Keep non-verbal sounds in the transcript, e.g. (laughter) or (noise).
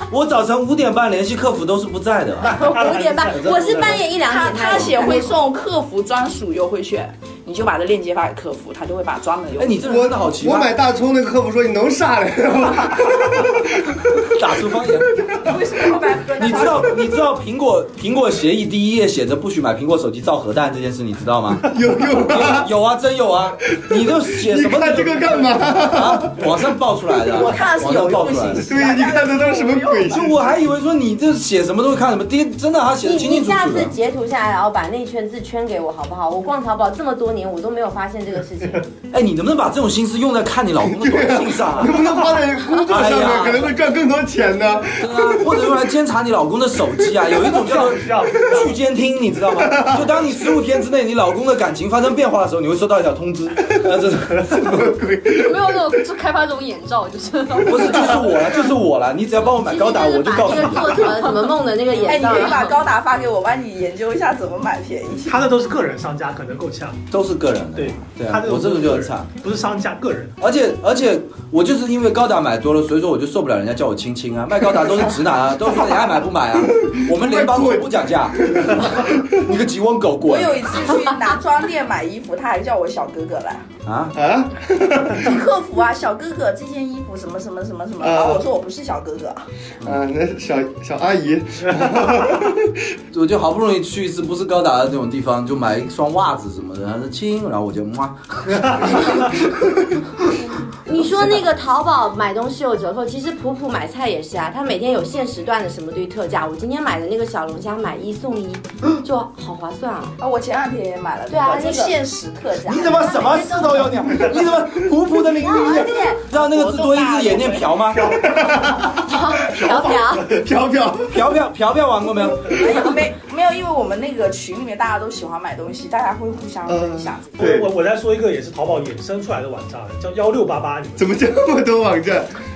我早晨五点半联系客服都是不在的。呃五点半，我是半夜一两他点才他写会送客服专属优惠券，你就把这链接发给客服，他就会把专门的优哎，惠。你这人我真的好奇我怪，买大葱，那个客服说你能啥来着吗？ (laughs) 打出 (laughs) 方言。你知道你知道苹果苹果协议第一页写着不许买苹果手机造核弹这件事，你知 (laughs) 道吗？有用 (laughs) 吗？有啊，真有啊！你都写你什么？看这个干嘛？啊？网上爆出来的，我看是网有上爆用出来信的。息对呀，啊，你看这都是什么鬼？ (laughs) 就我还以为说你这写什么东西看什么，第真的啊他写的你清清你楚下楚次的。截图下来，然后把那圈字圈给我好不好？我逛淘宝这么多年，我都没有发现这个 (laughs) 事情。哎，你能不能把这种心思用在看你老公的短信上啊 (laughs) 能？不能花在工作上哎面，呀可能会赚更多钱呢？对啊，或者用来监察你老公的手机啊，有一种叫做拒监听，你知道吗？就当你十五天之内你老公的感情发生变化的时候，你会收到一条通知。呃，这什么鬼？有没有那种就开发这种眼罩，就是不是就是我了，就是我了。你只要帮我买高达，其实我就是就把告诉那个你。做成了什么梦的那个哎，眼你罩，可以然把 (laughs) 后高达发给我，帮你研究一下怎么买便宜。他那都是个人商家，可能够呛。都是个人的，对对他啊这，我这种种就很差。不是商家，个人。而且而且我就是因为高达买多了，所以说我就受不了人家叫我亲亲啊，卖高达都是直男 (laughs) 啊，都说你爱买不买啊，我们联邦国不讲 (laughs) 价，你个吉翁狗我滚有一次去男装店买衣服，他还叫我小哥哥 (laughs) 来。啊！啊？你客服啊，小哥哥，这件衣服什么什么什么什嗯么？啊然后我说我不是小哥哥，啊，那小小阿 (laughs) 姨，我就好不容易去一次不是高达的这种地方，就买一双袜子什么的，他说亲，然后我就哇，你说那个淘宝买东西有折扣，其实普普买菜也是啊，他每天有限时段的什么东西特价。我今天买的那个小龙虾买一送 (gasps) 一，就好划算啊！啊，我前两天也买了，对啊这那个个限时特 (laughs) 价。你怎么什么事都有你？你怎么普普的伶 (laughs) 俐而啊？且知道那个字多音字也念瓢 (laughs) 吗？条哎 (laughs) 条，飘飘，瓢瓢瓢瓢玩过没有？没没有，因为我们那个群里面大家都喜欢买东西，大家会互相嗯分享。我呃对我我再说一个也是淘宝衍生出来的网站，啊叫幺六八八，你们怎么这么多网站？